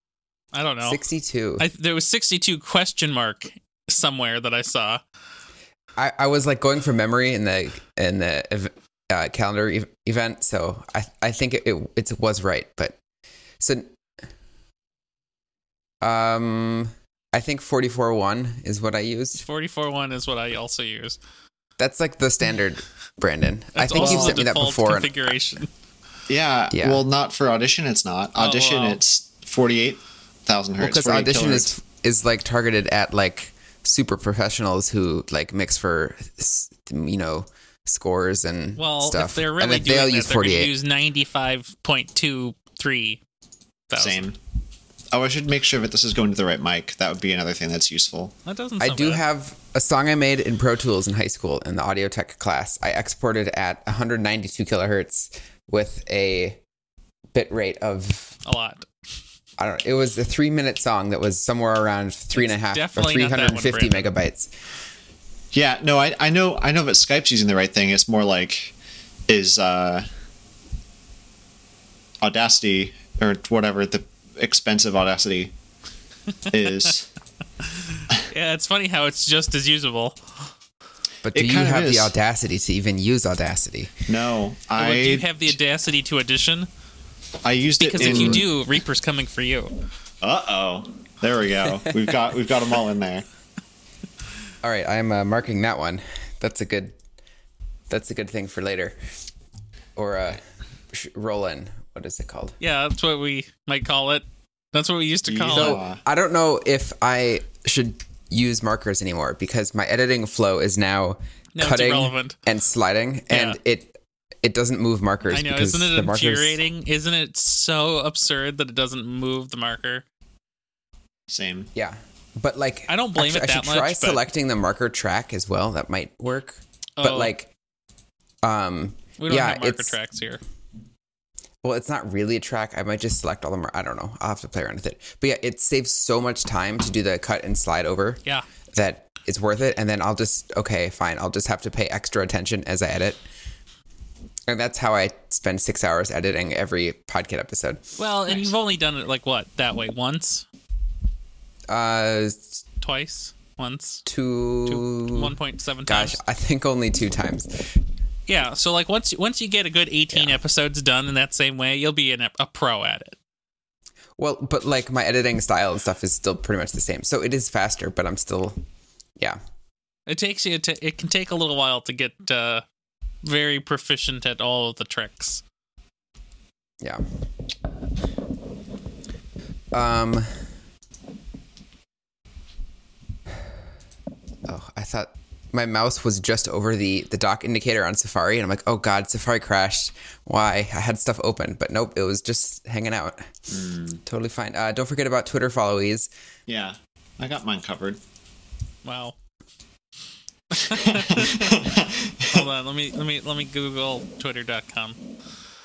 I don't know. 62. I, there was 62 question mark somewhere that I saw. I, I was like going from memory in the in the ev- uh, calendar ev- event, so I I think it, it it was right, but so um I think 441 is what I used. 44.1 is what I also use. That's like the standard, Brandon. I That's think also you've the sent me that default before. and- Configuration. Yeah, Yeah. Well, not for audition. It's not audition. Oh, wow. It's forty-eight thousand hertz. Well, because 48 audition kilohertz. is is like targeted at like super professionals who like mix for s- you know scores and Well, stuff. if they're and really if doing they'll that, use they're going 48. to use 95.23 thousand. same. Oh, I should make sure that this is going to the right mic. That would be another thing that's useful. That doesn't I sound do bad. have a song I made in Pro Tools in high school in the audio tech class. I exported at 192 kilohertz with a bit rate of a lot. I don't know. It was a three minute song that was somewhere around three and a half definitely not that or one, 350 Brandon. megabytes. Yeah. No, I, I know I know that Skype's using the right thing. It's more like is uh, Audacity or whatever the expensive Audacity is. Yeah, it's funny how it's just as usable. But It do you kind of have is. the audacity to even use Audacity? no, Well, I do you have the audacity to audition? I used Because it. if you do, Reaper's coming for you. uh oh, there we go. We've got we've got them all in there. All right, I'm uh, marking that one. That's a good. That's a good thing for later, or uh, sh- roll in. What is it called? Yeah, that's what we might call it. That's what we used to call So- it. Aw. I don't know if I should use markers anymore because my editing flow is now No, it's cutting irrelevant. and sliding, and it it doesn't move markers. I know, because isn't it the markers- infuriating? Isn't it so absurd that it doesn't move the marker? Same. Yeah, but like I don't blame actually, it I should that much, try but- selecting the marker track as well. That might work. But Oh. like, um, We don't yeah, have marker it's- tracks here. Well, it's not really a track. I might just select all the. Mar- I don't know. I'll have to play around with it. But yeah, it saves so much time to do the cut and slide over Yeah. that it's worth it. And then I'll just okay, fine. I'll just have to pay extra attention as I edit. And that's how I spend six hours editing every podcast episode. Well, and you've only done it like what that way once, Uh, twice, once, two. one point seven gosh, times. I think only two times. Yeah. So like once once you get a good eighteen episodes done in that same way, you'll be an, a pro at it. Well, but like my editing style and stuff is still pretty much the same. So it is faster, but I'm still, yeah. It takes you. To, it can take a little while to get uh, very proficient at all of the tricks. Yeah. Um. Oh, I thought my mouse was just over the the dock indicator on Safari, and I'm like, oh god, Safari crashed. Why? I had stuff open, but nope, it was just hanging out. Hmm. Totally fine. Uh, don't forget about Twitter followees. Yeah, I got mine covered. Wow. Hold on. Let me let me let me Google Twitter.com.